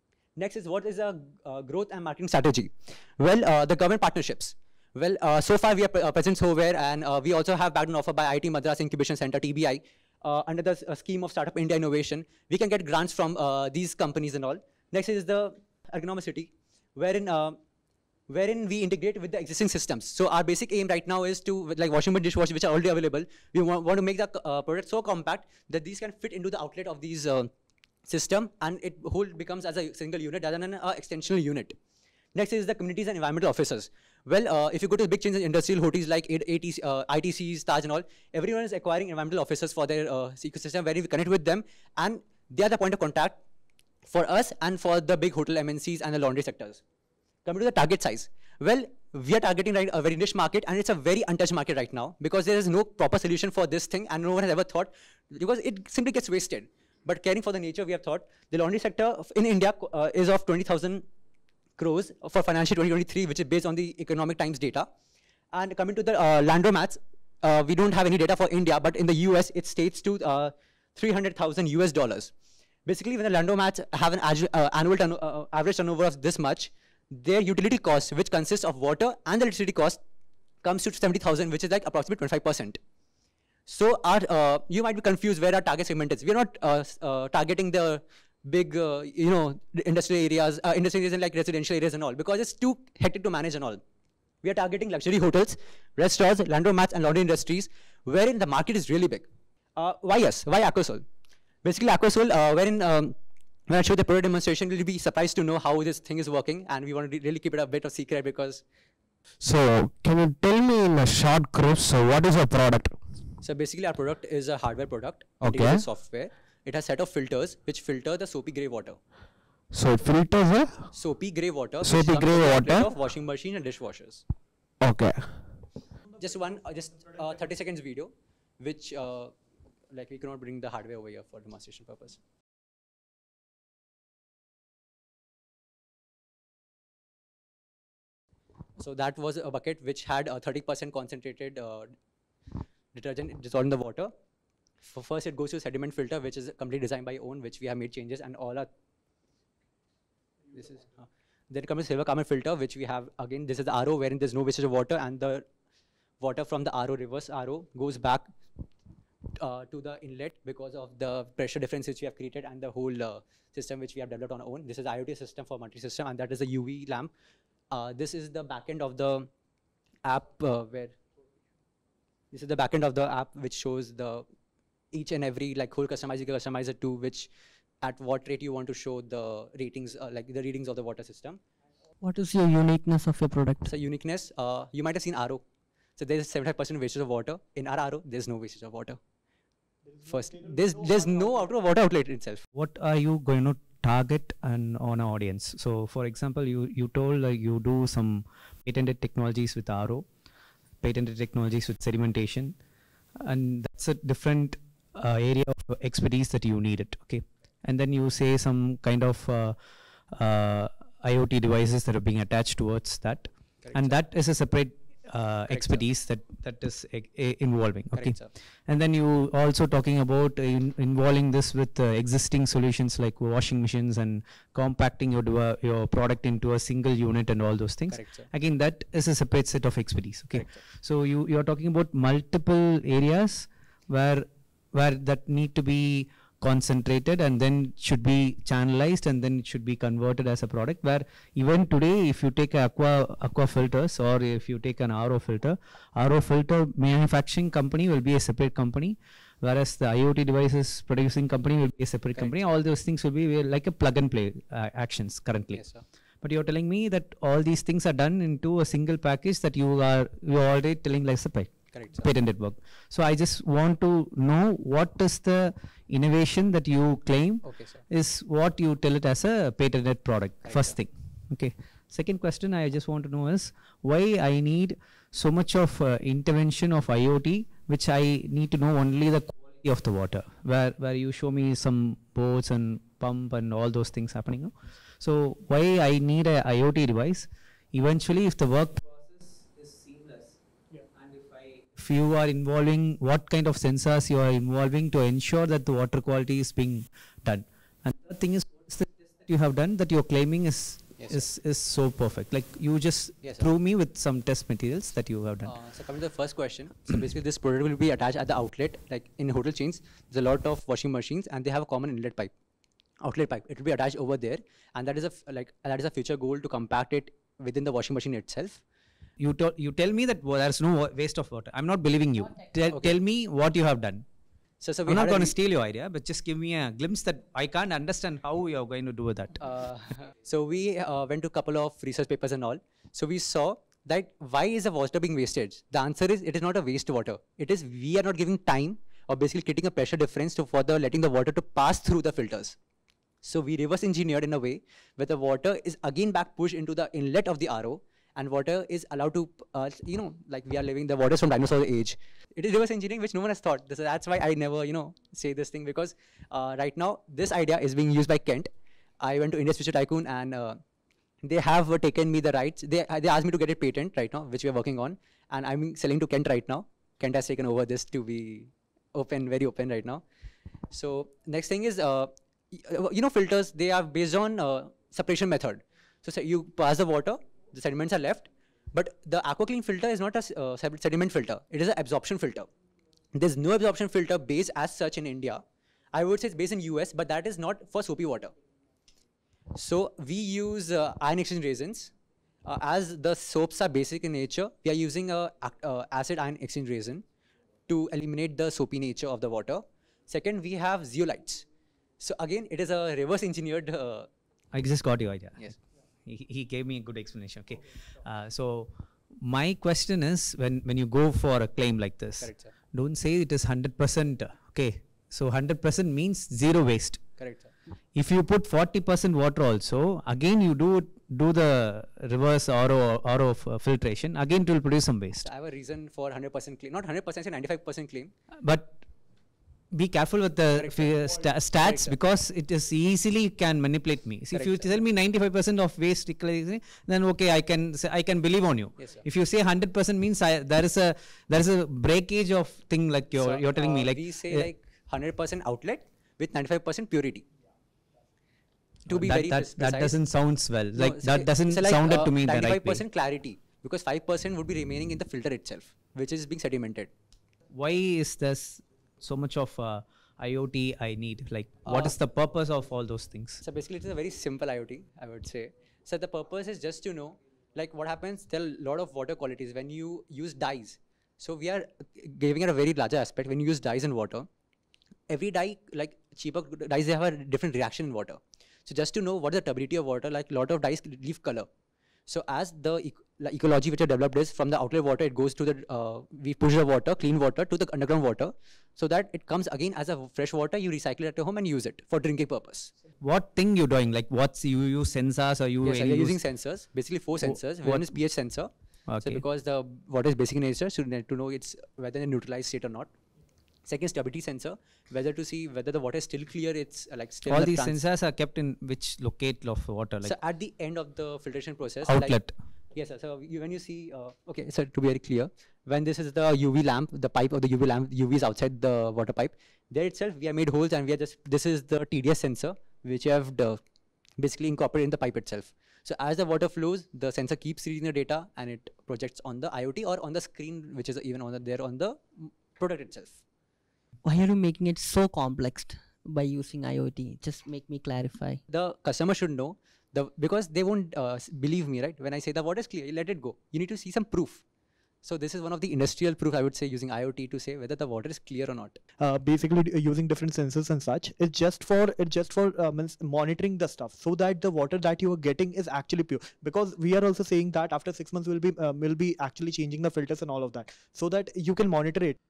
Next is what is a uh, growth and marketing strategy? Well, uh, the government partnerships. Well, uh, so far we are uh, present somewhere, and we also have backed an offer by IIT Madras Incubation Center, TBI, under the scheme of Startup India Innovation. We can get grants from these companies and all. Next is the ergonomicity. wherein wherein we integrate with the existing systems. So our basic aim right now is to, like washing machine, dishwasher, which are already available, we want, want to make the uh, product so compact that these can fit into the outlet of these uh, system and it whole becomes as a single unit rather than an extensional unit. Next is the communities and environmental officers. Well, uh, if you go to big chains in industrial hotels like ATC, uh, ITCs, Taj and all, everyone is acquiring environmental officers for their uh, ecosystem where we connect with them and they are the point of contact for us and for the big hotel MNCs and the laundry sectors. Coming to the target size. Well, we are targeting right, a very niche market and it's a very untouched market right now because there is no proper solution for this thing and no one has ever thought because it simply gets wasted. But caring for the nature, we have thought the laundry sector in India uh, is of 20,000 crores for financial 2023, which is based on the Economic Times data. And coming to the uh, laundromats, uh, we don't have any data for India, but in the US, it states to uh, 300,000 US dollars. Basically, when the laundromats have an uh, annual turn uh, average turnover of this much, their utility cost, which consists of water and the electricity cost, comes to 70,000, which is like approximately 25%. So our, uh, you might be confused where our target segment is. We're not uh, uh, targeting the big, uh, you know, industrial areas, uh, industrial areas and like residential areas and all, because it's too hectic to manage and all. We are targeting luxury hotels, restaurants, laundromats, and laundry industries, wherein the market is really big. Uh, why us? Why Aquasol? Basically, Aquasol, wherein um, when I show the product demonstration, you'll be surprised to know how this thing is working, and we want to really keep it a bit of secret because. So, can you tell me in a short group, so what is your product? So basically, our product is a hardware product. Okay. Software. It has set of filters which filter the soapy gray water. So, it filters a? Soapy gray water. Soapy the outlet water. Of washing machine and dishwashers. Okay. Just one, uh, just uh, 30 seconds video, which uh, like we cannot bring the hardware over here for demonstration purpose. So that was a bucket which had a 30% concentrated uh, detergent dissolved in the water. For first, it goes to sediment filter, which is completely designed by own, which we have made changes, and all our. This is. Uh, then comes silver carbon filter, which we have again. This is the RO, wherein there's no wastage of water, and the water from the RO reverse RO goes back uh, to the inlet because of the pressure difference which we have created and the whole uh, system which we have developed on our own. This is IoT system for multi-system, and that is a UV lamp. Uh, this is the backend of the app uh, where this is the backend of the app which shows the each and every like whole customizer you can customize it to which at what rate you want to show the ratings uh, like the readings of the water system. What is your uniqueness of your product? So uniqueness, uh, you might have seen RO. So there's 75% wastage of water. In our RO, there's no wastage of water. First, there's there's no outer water outlet itself. what are you going to target and on an audience. So for example you you told like you do some patented technologies with ro patented technologies with sedimentation and that's a different uh, area of expertise that you needed okay? And then you say some kind of uh, uh, iot devices that are being attached towards that. Correct, and that is a separate uh, sir. expertise that that is involving okay Correct, sir. and then you also talking about uh, in, involving this with uh, existing solutions like washing machines and compacting your your product into a single unit and all those things Correct, sir. again that is a separate set of expertise okay Correct, so you you are talking about multiple areas where where that need to be concentrated and then should be channelized and then it should be converted as a product where even today if you take a aqua aqua filters or if you take an RO filter RO filter manufacturing company will be a separate company whereas the IoT devices producing company will be a separate Correct. company. All those things will be like a plug and play uh, actions currently. Yes, but you're telling me that all these things are done into a single package that you are you're already telling like separate Correct, sir. patented work. So I just want to know what is the innovation that you claim Okay, sir. is what you tell it as a patented product. Right, first sir. thing. Okay. Second question I just want to know is why I need so much of uh, intervention of IoT, which I need to know only the quality of the water, where where you show me some boats and pump and all those things happening. no? So why I need a IoT device? Eventually, if the work process is seamless, and if you are involving what kind of sensors you are involving to ensure that the water quality is being done. And the thing is what's the test that you have done that you're claiming is Yes, is is so perfect. Like you just Yes, prove me with some test materials that you have done. Uh, so coming to the first question, so basically this product will be attached at the outlet, like in hotel chains. There's a lot of washing machines, and they have a common inlet pipe. outlet pipe. It will be attached over there, and that is a f- like that is a future goal to compact it within the washing machine itself. You, to- you tell me that wa- there's no waste of water. I'm not believing you. Tell, tell me what you have done. So, so I'm not going to steal your idea, but just give me a glimpse that I can't understand how you're going to do that. Uh, so we uh, went to a couple of research papers and all. So we saw that why is the water being wasted? The answer is it is not a waste water. It is we are not giving time or basically creating a pressure difference to for the letting the water to pass through the filters. So we reverse engineered in a way where the water is again back pushed into the inlet of the RO and water is allowed to, uh, you know, like we are living the waters from dinosaur age. It is reverse engineering which no one has thought. So that's why I never, you know, say this thing because uh, right now this idea is being used by Kent. I went to India's Future Tycoon and uh, they have taken me the rights. They, they asked me to get it patent right now, which we are working on. And I'm selling to Kent right now. Kent has taken over this to be open, very open right now. So next thing is, uh, uh, you know, filters, they are based on uh, separation method. So say you pass the water, the sediments are left, but the AquaClean filter is not a uh, sediment filter. It is an absorption filter. There's no absorption filter base as such in India. I would say it's based in US, but that is not for soapy water. So we use uh, ion exchange resins. Uh, as the soaps are basic in nature, we are using a uh, acid ion exchange resin to eliminate the soapy nature of the water. Second, we have zeolites. So again, it is a reverse engineered. Uh, I just got your idea. Yes. He, he gave me a good explanation. Okay. Uh, so my question is when, when you go for a claim like this, Correct, don't say it is 100%. uh, Okay. So 100% means zero waste. correct. Sir. If you put 40% water also, again you do do the reverse RO, RO f- uh, filtration, again it will produce some waste. I have a reason for 100% claim, not 100%, say 95% claim. But be careful with the sta- stats sir. because it is easily can manipulate me. See, if you sir. tell me 95% of waste then okay, I can say, I can believe on you. Yes. If you say 100% means I, there is a there is a breakage of thing like you're So, you're telling me uh, like we say uh, like 100% outlet with 95% purity. To be that, very that, pres- that doesn't sounds well. No, like so that doesn't so like, sound uh, to me the right way. 95% clarity because 5% would be remaining in the filter itself, which is being sedimented. Why is this so much of uh, IoT I need? Like, what Uh, is the purpose of all those things? So basically, it is a very simple IoT, I would say. So the purpose is just to know, like what happens. There are a lot of water qualities when you use dyes. So we are giving it a very larger aspect. When you use dyes in water, every dye, like cheaper dyes, they have a different reaction in water. So just to know what is the turbidity of water, like a lot of dyes leave color. So as the ecology which are developed is from the outlet water, it goes to the uh, we push the water, clean water to the underground water, so that it comes again as a fresh water. You recycle it at home and use it for drinking purpose. What thing you're doing? Like, what's you use sensors or you Yes, you're use- using sensors, basically four sensors. what- One is pH sensor. So because the water is basic in nature, so to know it's whether in a neutralized state or not. Second, stability sensor, whether to see whether the water is still clear. It's uh, like still all the these sensors are kept in which locate of water? Like so at the end of the filtration process, like- outlet. Yes, sir. So you, when you see, uh, okay, so to be very clear, when this is the UV lamp, the pipe of the UV lamp, UV is outside the water pipe. There itself, we have made holes, and we are just this is the TDS sensor, which you have the, basically incorporated in the pipe itself. So as the water flows, the sensor keeps reading the data, and it projects on the IoT or on the screen, which is even on the there on the product itself. Why are you making it so complex by using IoT? Just make me clarify. the customer should know the because they won't uh, believe me right? When i say the water is clear let it go. You need to see some proof. So this is one of the industrial proof i would say using iot to say whether the water is clear or not. Uh, basically d- using different sensors and such. It's just for it's just for uh, monitoring the stuff so that the water that you are getting is actually pure. Because we are also saying that after six months we'll be um, we'll be actually changing the filters and all of that so that you can monitor it